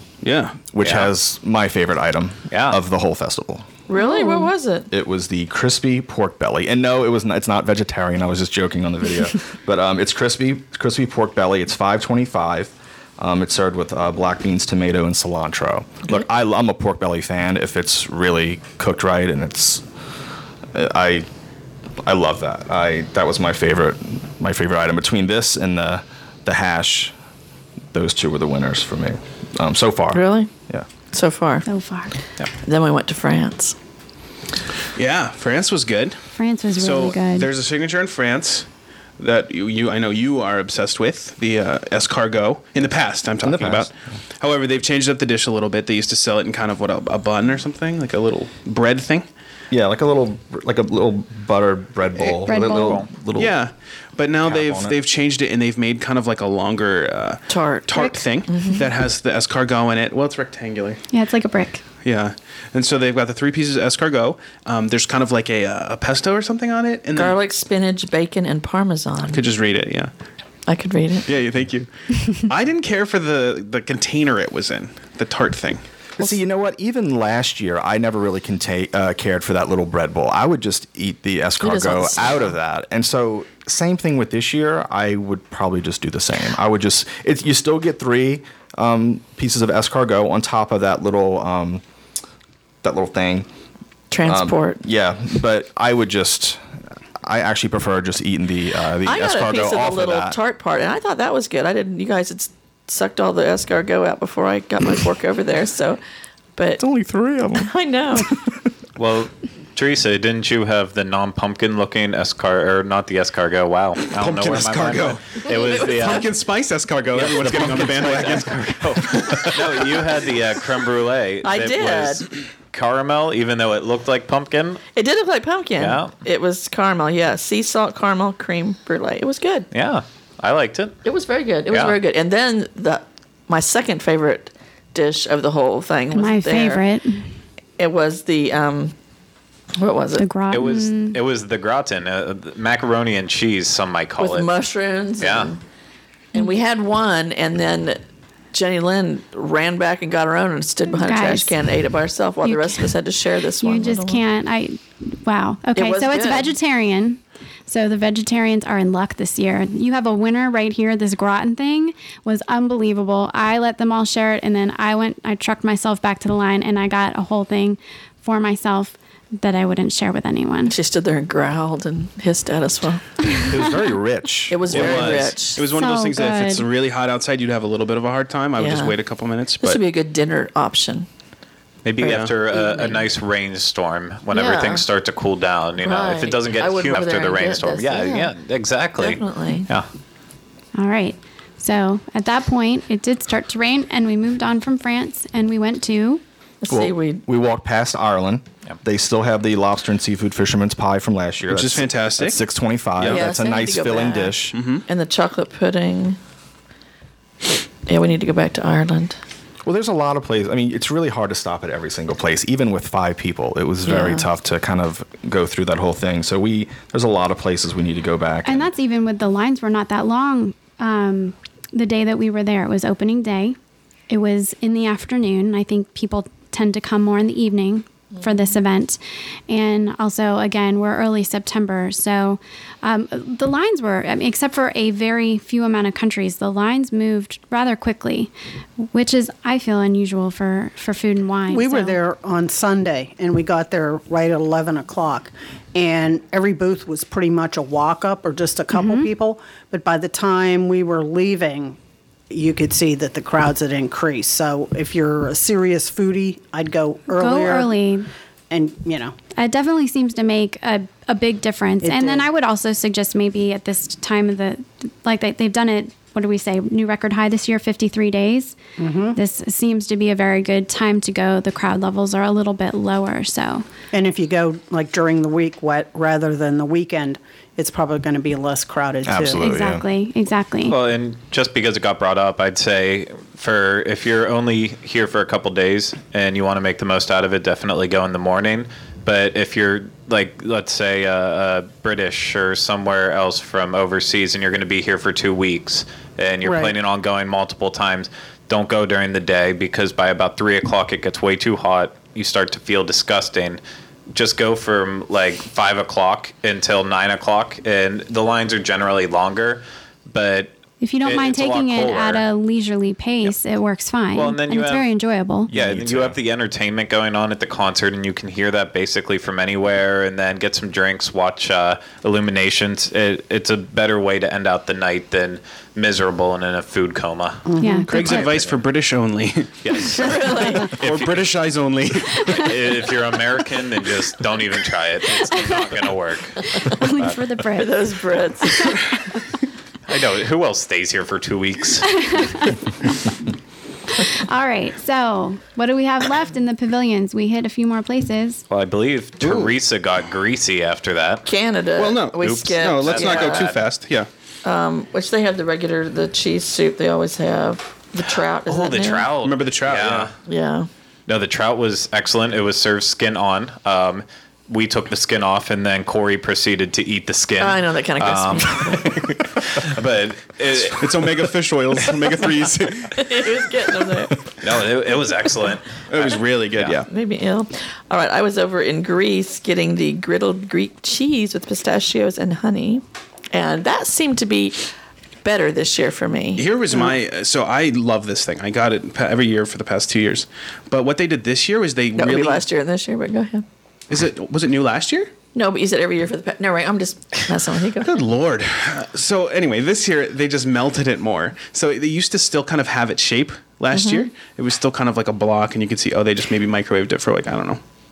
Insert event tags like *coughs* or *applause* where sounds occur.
Yeah. which Yeah. has my favorite item Yeah. of the whole festival. Really? What was it? It was the crispy pork belly, and no, it was not, it's not vegetarian. I was just joking on the video, but um, it's crispy crispy pork belly. It's five twenty five. Um, it's served with uh, black beans, tomato, and cilantro. Look, I, I'm a pork belly fan. If it's really cooked right, and it's, uh, I, I love that. I that was my favorite, my favorite item between this and the, the hash. Those two were the winners for me, um, so far. Really? Yeah. So far. so far. Then we went to France. Mm. Yeah. France was good. France was really so good. there's a signature in France that you, you I know you are obsessed with the uh, escargot in the past I'm talking the past. about. However, they've changed up the dish a little bit. They used to sell it in kind of what a, a bun or something, like a little bread thing. Yeah, like a little, like a little buttered bread bowl. Bread little, bowl. Little, little- Yeah, but now Cap they've on it. they've changed it and they've made kind of like a longer uh, Tart. tart thing that has the escargot in it. Well, it's rectangular. yeah, it's like a brick. Yeah, and so they've got the three pieces of escargot. Um, there's kind of like a, uh, a pesto or something on it, and then- Garlic, spinach, bacon, and parmesan. I could just read it. Yeah. I could read it. Yeah, yeah, *laughs* thank you. I didn't care for the the container it was in, the tart thing. But see, you know what? Even last year, I never really conta- uh, cared for that little bread bowl. I would just eat the want escargot to- out of that. And so, same thing with this year. I would probably just do the same. I would just. It's you still get three um, pieces of escargot on top of that little um, that little thing. Um, Transport. yeah, but I would just. I actually prefer just eating the uh, the I got escargot a piece of off the little of that. tart part, and I thought that was good. I didn't. You guys had s- sucked all the escargot out before I got *coughs* my fork over there. So, but It's only three of them. *laughs* I know. Well, Teresa, didn't you have the non-pumpkin looking escar or not the escargot? Wow, I don't Pumpkin my mind escargot. went. *laughs* It was the uh, Pumpkin spice escargot. Everyone's getting on the bandwagon. *laughs* no. You had the uh, creme brulee. *laughs* I that did. Was caramel, even though it looked like pumpkin. It did look like pumpkin. Yeah. It was caramel. Yeah, sea salt caramel cream brulee. It was good. Yeah, I liked it. It was very good. It was Yeah. very good. And then the my second favorite dish of the whole thing. Was My there. favorite, It was the um, what was the it? gratin. It was Um, it was the gratin, uh, the macaroni and cheese. Some might call With it. mushrooms. yeah, And, and we had one, and then Jenny Lynn ran back and got her own and stood behind a trash Guys. can and ate it by herself while You the rest of us had to share this one. You just little one. can't. I wow. Okay, was so it's good. vegetarian. So the vegetarians are in luck this year. You have a winner right here. This gratin thing was unbelievable. I let them all share it, and then I went. I trucked myself back to the line, and I got a whole thing for myself that I wouldn't share with anyone. She stood there and growled and hissed at us. Well, It was very *laughs* rich. it was It very was. rich. It was one of those So things that if it's good. really hot outside, you'd have a little bit of a hard time. I would just Yeah. wait a couple minutes. this but would be a good dinner option. maybe Yeah. after a, a nice rainstorm when Yeah. everything starts to cool down. You know, if Right. it doesn't I get would humid go there after the and get rainstorm. this, Yeah, yeah. yeah, exactly. Definitely. Yeah. All right. So at that point, it did start to rain, and we moved on from France, and we went to. Let's Well, see, we we walked past Ireland. Yep. They still have the lobster and seafood fisherman's pie from last year, Which is fantastic. Mm-hmm. Six twenty-five. Yeah. Yes, that's I a need to nice go filling back. dish. Mm-hmm. and the chocolate pudding. Yeah, we need to go back to Ireland. Well, there's a lot of places. I mean, it's really hard to stop at every single place, even with five people. It was very Yeah. tough to kind of go through that whole thing. So we there's a lot of places we need to go back. And that's even with the lines were not that long. Um, the day that we were there, it was opening day. It was in the afternoon. I think people tend to come more in the evening for this event. And also, again, we're early September, so um, the lines were, I mean, except for a very few amount of countries, the lines moved rather quickly, which is, I feel, unusual for, for food and wine. We were So- there on Sunday, and we got there right at 11 o'clock. And every booth was pretty much a walk up or just a couple people. But by the time we were leaving, you could see that the crowds had increased. So if you're a serious foodie, I'd go earlier. early. And, you know, It definitely seems to make a, a big difference. It and then did. I would also suggest maybe at this time of the, like they, they've done it, what do we say, new record high this year, 53 days. Mm-hmm. This seems to be a very good time to go. The crowd levels are a little bit lower. So, and if you go like during the week wet rather than the weekend, it's probably going to be less crowded too. Absolutely. Oh, yeah. exactly, exactly. Well, and just because it got brought up, I'd say for if you're only here for a couple days and you want to make the most out of it, definitely go in the morning. But if you're like, let's say, uh, uh, British or somewhere else from overseas, and you're going to be here for two weeks, and you're Right. planning on going multiple times, don't go during the day because by about three o'clock it gets way too hot. You start to feel disgusting. Just go from like five o'clock until nine o'clock, and the lines are generally longer. But if you don't it- mind it's a lot taking it at cooler. a leisurely pace, it works fine. Well, and then you it's have- very enjoyable. Yeah, and you have the entertainment going on at the concert, and you can hear that basically from anywhere, and then get some drinks, watch uh, Illuminations. It, it's a better way to end out the night than miserable and in a food coma. Yeah, Craig's good point. advice for *laughs* British only, *laughs* Yes. or British eyes only. if you're American, then just don't even try it. It's not going to work. Only *laughs* for the Brit. Those Brits. I know. Who else stays here for two weeks? All right. So, what do we have left in the pavilions? We hit a few more places. Well, I believe Teresa got greasy after *laughs* that. Canada. Well, no. We Oops. skipped. No, let's not go yeah. too fast. Yeah. Which they have the regular, the cheese soup they always have. The trout. Is Oh, that the new? trout. Remember the trout, yeah. Yeah. No, the trout was excellent. It was served skin on. Um, we took the skin off, and then Corey proceeded to eat the Oh, skin. Oh, I know that kind of goes me. *laughs* Um. *laughs* but it, It's omega fish oils, omega threes. *laughs* it he was getting them there. no, it, it was excellent. was really good. Yeah. Made me ill. All right, I was over in Greece getting the griddled Greek cheese with pistachios and honey, and that seemed to be better this year for me. Here was my so I love this thing. I got it pa- every year for the past two years. But what they did this year was they That would really be last year and this year, but go ahead. is it was it new last year? No, but you said every year for the past. No, right? I'm just messing with you. Go *laughs* ahead. Good lord. So anyway, this year they just melted it more. So they used to still kind of have its shape last Mm-hmm. year. It was still kind of like a block, and you could see oh they just maybe microwaved it for like I don't know.